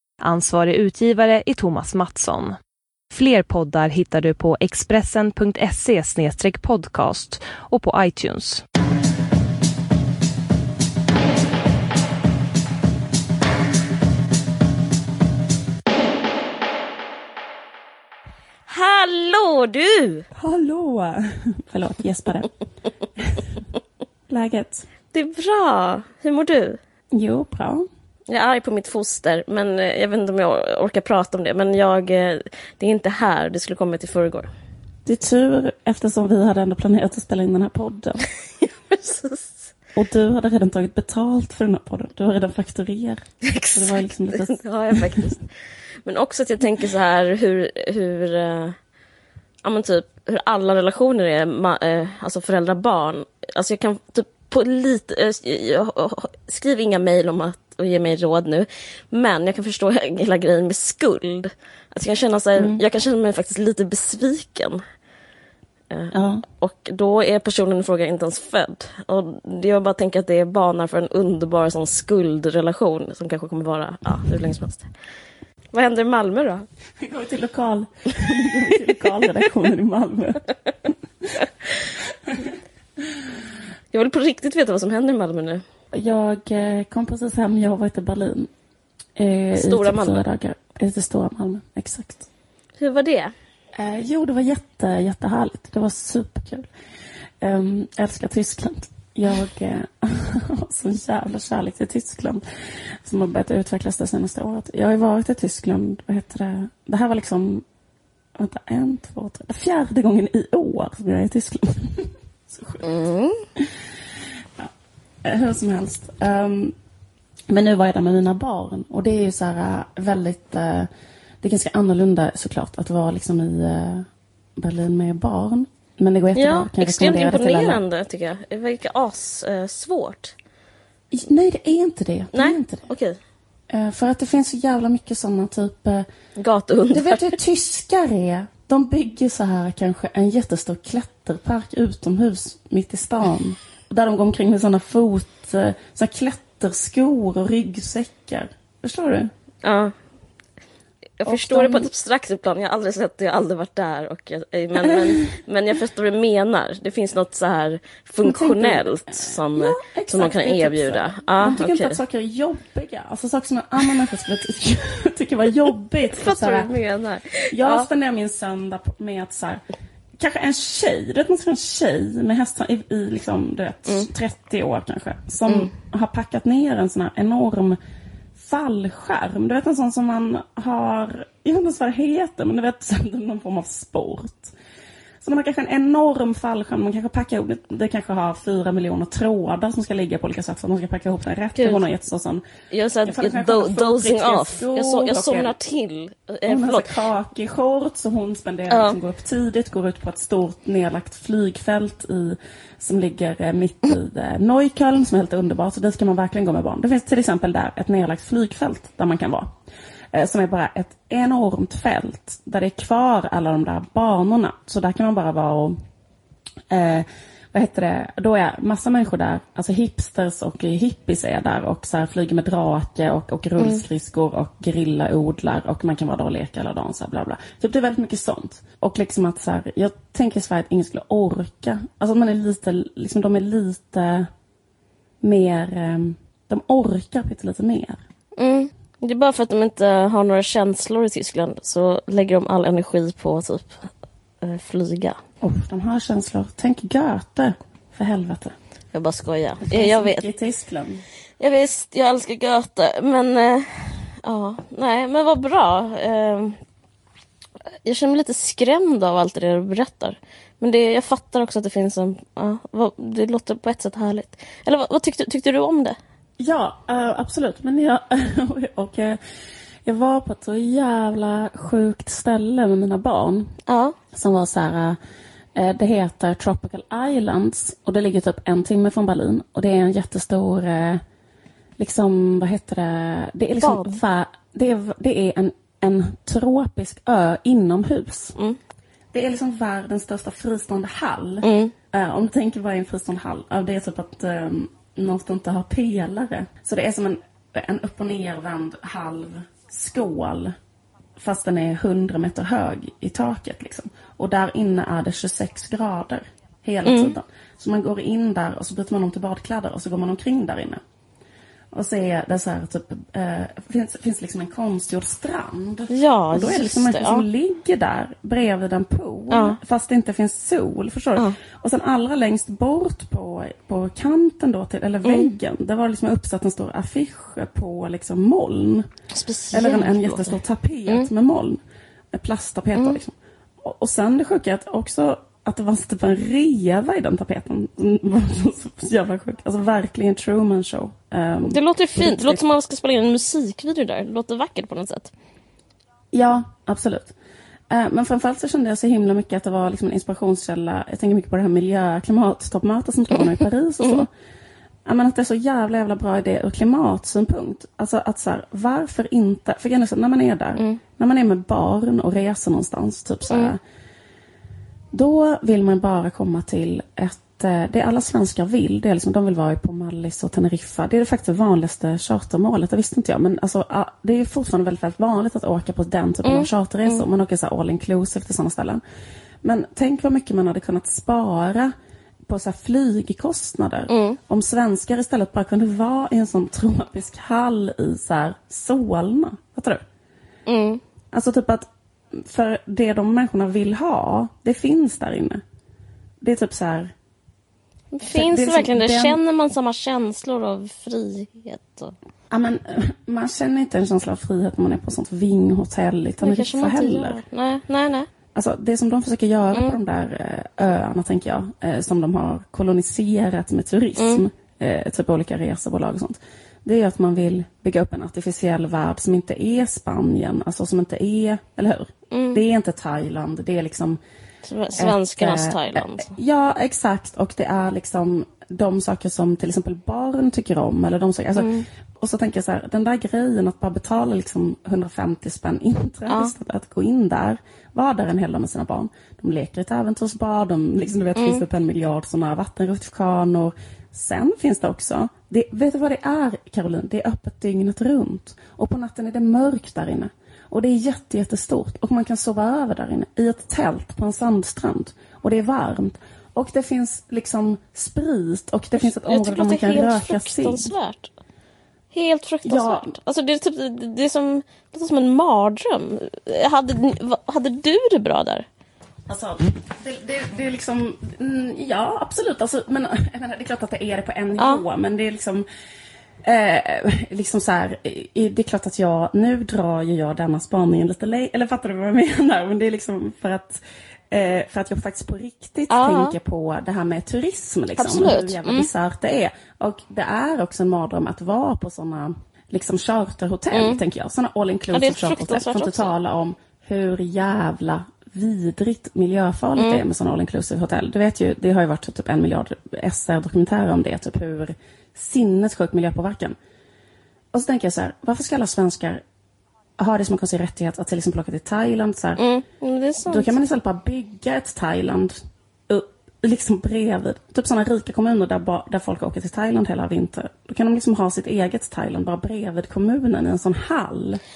Ansvarig utgivare är Thomas Mattsson. Fler poddar hittar du på expressen.se podcast och på iTunes. Hallå du! Hallå! Förlåt, gäspade. Läget? Det är bra. Hur mår du? Jo, bra. Jag är arg på mitt foster, men eh, jag vet inte om jag orkar prata om det. Men jag, eh, det är inte här, det skulle kommit i förrgår. Det är tur eftersom vi hade ändå planerat att spela in den här podden. Precis. Och du hade redan tagit betalt för den här podden. Du har redan fakturerat. Exakt, det var liksom lite- det har jag faktiskt. Men också att jag tänker så här hur, hur, eh, ja men typ hur alla relationer är, ma- eh, alltså föräldrar-barn. Alltså jag kan typ på lite, eh, jag- skriv inga mejl om att och ge mig råd nu. Men jag kan förstå hela grejen med skuld. Alltså jag, kan känna så här, jag kan känna mig faktiskt lite besviken. Ja. Och då är personen i fråga inte ens född. Och det jag bara tänker att det banar för en underbar sån skuldrelation som kanske kommer vara ja, hur länge som helst. Vad händer i Malmö då? Vi går till lokal, vi går till lokalredaktionen i Malmö. Jag vill på riktigt veta vad som händer i Malmö nu. Jag eh, kom precis hem, jag har varit i Berlin. Eh, Stora i typ Malmö? Dagar. I stora Malmö, exakt. Hur var det? Eh, jo, det var jätte, jättehärligt. Det var superkul. Um, jag älskar Tyskland. Jag eh, har sån jävla kärlek till Tyskland som har börjat utvecklas det senaste året. Jag har ju varit i Tyskland, vad heter det? Det här var liksom, vänta, en, två, tre, fjärde gången i år som jag är i Tyskland. Så sjukt. Mm. Hur som helst. Ehm, men nu var jag där med mina barn och det är ju så här eh, väldigt, eh, det är ganska annorlunda såklart att vara liksom i eh, Berlin med barn. Men det går jättebra. Ja, Kan extremt imponerande tycker jag. Det verkar assvårt. I- Nej, det är inte det. Nej, inte det. okej. Eh, för att det finns så jävla mycket sådana typ... eh, Du Gatuhundar. vet hur tyskar är? De bygger så här kanske en jättestor klätterpark utomhus mitt i stan. Där de går omkring med sådana fot... Eh, sådana klätterskor och ryggsäckar. Förstår du? Ja. Jag Och förstår det de- på ett abstrakt plan. Jag har aldrig sett det, jag har aldrig varit där. Och jag, eh, men, men, men jag förstår vad du menar. Det finns något så här funktionellt som, Ja, som de exakt, kan det är typ erbjuda. så. Ja, de tycker inte okej. att saker är jobbiga. Alltså saker som en annan människa skulle tycka, tycka var jobbigt. Jag Så fattar här, menar. Jag Ja. spenderar min söndag med att så här, kanske en tjej, du vet man ska en tjej med hästar i, i liksom, du vet, Mm. 30 år kanske. Som har packat ner en sån här enorm fallskärm. Du vet en sån som man har, jag vet inte ens vad det heter, men du vet någon form av sport. Så man har kanske en enorm fallskärm, man kanske packar ihop, det, kanske har fyra miljoner trådar som ska ligga på olika sätt för att man ska packa ihop den rätt. Gud. Det var någon jättestor sån Jag kanske dozing off. Jag, jag somnar en- till. Eh, hon har kakig shorts och hon spenderar Ja. liksom, går upp tidigt, går ut på ett stort nedlagt flygfält i, som ligger eh, mitt i eh, Neukölln som är helt underbart. Så dit ska man verkligen gå med barn. Det finns till exempel där ett nedlagt flygfält där man kan vara. Eh, som är bara ett enormt fält där det är kvar alla de där banorna. Så där kan man bara vara och eh, vad heter det, då är massa människor där, alltså hipsters och hippies är där och så flyger med drake och, och rullskridskor och grillaodlar och man kan vara där och leka hela dagen så här, bla bla. Typ det är väldigt mycket sånt. Och liksom att så här, jag tänker i Sverige att ingen skulle orka, alltså man är lite, liksom de är lite mer, eh, de orkar pyttelite mer. Mm. Det är bara för att de inte har några känslor i Tyskland så lägger de all energi på typ eh, flyga. Oh, de har känslor. Tänk Goethe, för helvete. Jag bara skojar. Det Jag, finns jag vet. I Tyskland. Jag visst, jag älskar Goethe. Men eh, ja, nej, men vad bra. Eh, jag känner mig lite skrämd av allt det du berättar. Men det, jag fattar också att det finns en... Ja, det låter på ett sätt härligt. Eller vad, vad tyckte, tyckte du om det? Ja, eh, absolut. Men jag, och, eh, jag var på ett så jävla sjukt ställe med mina barn. Ja. Som var så här, eh, det heter Tropical Islands och det ligger typ en timme från Berlin. Och det är en jättestor, liksom, vad heter det? Det är liksom, va, det är, det är en, en tropisk ö inomhus. Mm. Det är liksom världens största fristående hall. Mm. Om du tänker vad är en fristående hall? Det är typ att något inte har pelare. Så det är som en, en upp och nervänd halv skål. Fast den är 100 meter hög i taket liksom. Och där inne är det 26 grader hela Mm. tiden. Så man går in där och så byter man om till badkläder och så går man omkring där inne. Och så är det så här typ, eh, finns, finns liksom en konstgjord strand. Ja, och då är det liksom människor det, som ja. ligger där bredvid en pool. Ja. Fast det inte finns sol, förstår du? Ja. Och sen allra längst bort på, på kanten då, till, eller Mm. väggen, där var liksom uppsatt en stor affisch på liksom moln. Speciellt Eller en, en jättestor det. tapet Mm. med moln. Plasttapet då liksom. Och, och sen det sjuka är att också att det var typ en reva i den tapeten. Mm, var så jävla sjukt. Alltså verkligen Truman show. Ehm, Det låter fint. Det låter som att man ska spela in en musikvideo där. Det låter vackert på något sätt. Ja, absolut. Eh, Men framförallt så kände jag så himla mycket att det var liksom en inspirationskälla. Jag tänker mycket på det här miljö klimattoppmötet som nu i Paris och så. Ja, men att det är så jävla jävla bra idé ur klimatsynpunkt. Alltså att så här, varför inte? För grejen när man är där, när man är med barn och reser någonstans, typ så här. Då vill man bara komma till ett, eh, det alla svenskar vill, det är liksom, de vill vara på Mallis och Teneriffa. Det är faktiskt det vanligaste chartermålet, det visste inte jag. Men alltså, det är fortfarande väldigt, väldigt vanligt att åka på den typen av charterresor. Man åker så all inclusive till sådana ställen. Men tänk vad mycket man hade kunnat spara på så flygkostnader. Om svenskar istället bara kunde vara i en sån tropisk hall i så här Solna. Fattar du? Mm. Alltså typ att för det de människorna vill ha, det finns där inne. Det är typ så här, Finns det det, verkligen det? den- Känner man samma känslor av frihet? Och... ja men man känner inte en känsla av frihet när man är på sånt vinghotell i Teneriffa heller. Nej, nej, nej. Alltså det som de försöker göra Mm. på de där eh, öarna, tänker jag, eh, som de har koloniserat med turism, Mm. eh, typ olika resebolag och sånt. Det är att man vill bygga upp en artificiell värld som inte är Spanien, alltså som inte är, eller hur? Mm. Det är inte Thailand, det är liksom Svenskarnas ett, eh, Thailand. eh, Ja, exakt. Och det är liksom de saker som till exempel barn tycker om. Eller de saker, alltså, Mm. Och så tänker jag så här, den där grejen att bara betala liksom 150 spänn inträde Ja. att gå in där, vara där en hel dag med sina barn. De leker ett äventyrsbad, de liksom, du vet, Mm. finns upp en miljard sådana vattenrutschkanor. Sen finns det också, det, vet du vad det är Caroline? Det är öppet dygnet runt. Och på natten är det mörkt där inne. Och det är jätte, jättestort. Och man kan sova över där inne i ett tält på en sandstrand. Och det är varmt. Och det finns liksom sprit och det finns ett område där man det är kan helt röka cigg. fruktansvärt. Helt fruktansvärt. Ja. Alltså det är, typ, det är som, det är som en mardröm. Hade, hade du det bra där? Alltså, det, det, det är liksom, mm, ja absolut. Alltså, men, menar, det är klart att det är det på en Ja. nivå, men det är liksom Eh, liksom så här, det är klart att jag, nu drar ju jag denna spaningen lite längre, eller fattar du vad jag menar? Men det är liksom för att, eh, för att jag faktiskt på riktigt Ja. tänker på det här med turism liksom. Absolut. Hur jävla Mm. bisarrt det är. Och det är också en mardröm att vara på sådana liksom charterhotell, tänker jag. Sådana all Mm. Ja, inclusive charterhotell. För att inte tala om hur jävla vidrigt miljöfarligt Mm. det är med sådana all inclusive hotell. Du vet ju, det har ju varit typ en miljard SR-dokumentärer om det, typ hur sinnessjuk miljöpåverkan. Och så tänker jag så här, varför ska alla svenskar ha det som en konstig rättighet att till exempel åka till Thailand? Så här, Mm. Då kan man istället bara bygga ett Thailand liksom bredvid. Typ sådana rika kommuner där, ba, där folk åker till Thailand hela vintern. Då kan de liksom ha sitt eget Thailand bara bredvid kommunen i en sån hall.